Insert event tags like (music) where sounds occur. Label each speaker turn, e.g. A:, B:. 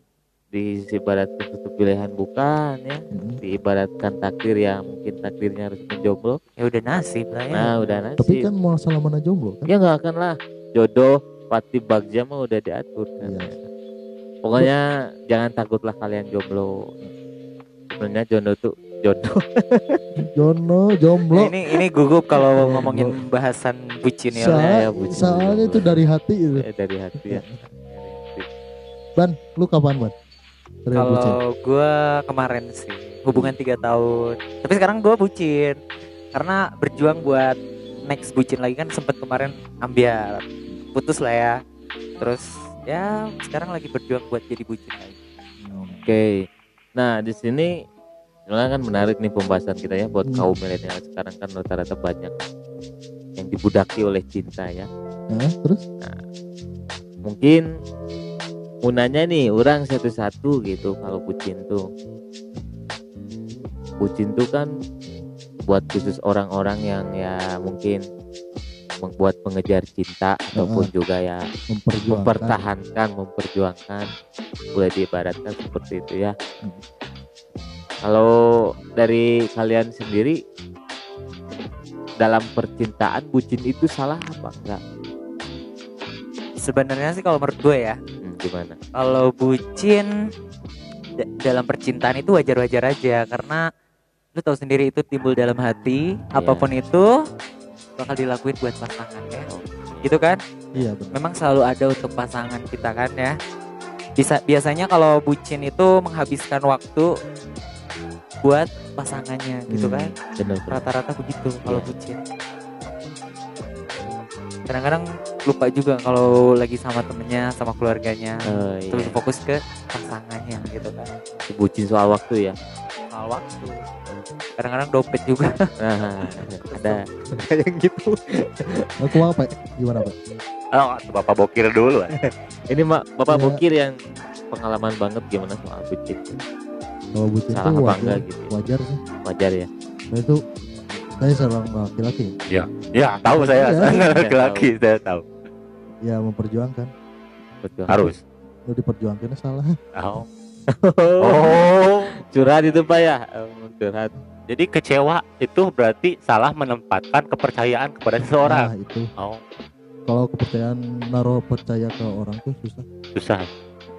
A: diibaratkan satu pilihan bukan ya.
B: Hmm.
A: diibaratkan takdir yang mungkin takdirnya harus menjomblo.
C: Ya udah nasib lah ya.
A: nah udah
B: tapi
A: nasib
B: kan masalah mana jomblo kan?
A: Ya nggak akan lah. Jodoh pati bagja mah udah diatur kan?
B: Iya.
A: pokoknya jangan takutlah kalian jomblo. Sebenarnya jodoh tuh jodoh. (laughs)
B: Jono
C: Nah,
B: jomblo.
C: Ini ini gugup kalau ngomongin bahasan bucin ya.
A: Ya, bucin,
B: soalnya itu dari hati itu.
A: Eh, dari hati ya. (laughs)
B: Ban lu kapan ban? bucin
C: Kalau gue kemarin sih hubungan tiga tahun. Tapi sekarang gue bucin karena berjuang buat next bucin lagi kan sempet kemarin ambiar putus lah ya. Terus ya sekarang lagi berjuang buat jadi bucin lagi.
A: Oke. Nah, di sini kan menarik nih pembahasan kita ya buat
B: Hmm.
A: kaum milenial sekarang kan rata-rata banyak yang dibudaki oleh cinta ya.
B: Hah? terus
A: Mungkin mau nanya nih orang satu-satu gitu kalau bucin tuh. Bucin tuh kan buat khusus orang-orang yang ya mungkin membuat mengejar cinta ataupun juga ya
B: memperjuangkan
A: mempertahankan, memperjuangkan, boleh diibaratkan seperti itu ya.
B: Hmm.
A: Kalau dari kalian sendiri dalam percintaan bucin itu salah apa enggak?
C: Sebenarnya sih kalau menurut gue ya,
A: gimana?
C: kalau bucin da- dalam percintaan itu wajar-wajar aja karena lu tahu sendiri itu timbul dalam hati, apa pun itu bakal dilakuin buat pasangan ya. Gitu kan?
B: iya benar
C: memang selalu ada untuk pasangan kita kan ya bisa biasanya kalau bucin itu menghabiskan waktu buat pasangannya gitu
B: Hmm.
C: kan
A: Benar.
C: rata-rata begitu kalau
A: Iya.
C: bucin kadang-kadang lupa juga kalau lagi sama temennya sama keluarganya
A: Oh, iya.
C: terus fokus ke pasangannya gitu kan
A: Bucin soal waktu ya.
C: soal waktu kadang-kadang dompet juga
A: nah (laughs) ada
C: kayak gitu
B: Aku apa? Gimana Pak?
D: Oh, Bapak bokir dulu. ah. (laughs)
A: ini mak bapak
B: Iya.
A: bokir yang pengalaman banget gimana soal bucin
B: Kalau bucin
A: salah
B: itu
A: apa
B: wajar,
A: enggak gitu ya?
B: wajar sih.
A: wajar ya
B: Nah itu saya seorang laki-laki
D: Ya, tahu saya.
B: Iya. (laughs)
D: Laki-laki saya tahu.
B: Ya memperjuangkan.
D: Harus.
B: Lu diperjuangkannya salah.
D: Oh. (laughs)
A: oh
D: Oh.
A: curhat itu pak ya curhat
D: Jadi kecewa itu berarti salah menempatkan kepercayaan kepada seseorang.
B: Nah itu
D: Oh,
B: kalau kepercayaan naruh percaya ke orang tuh susah.
D: susah.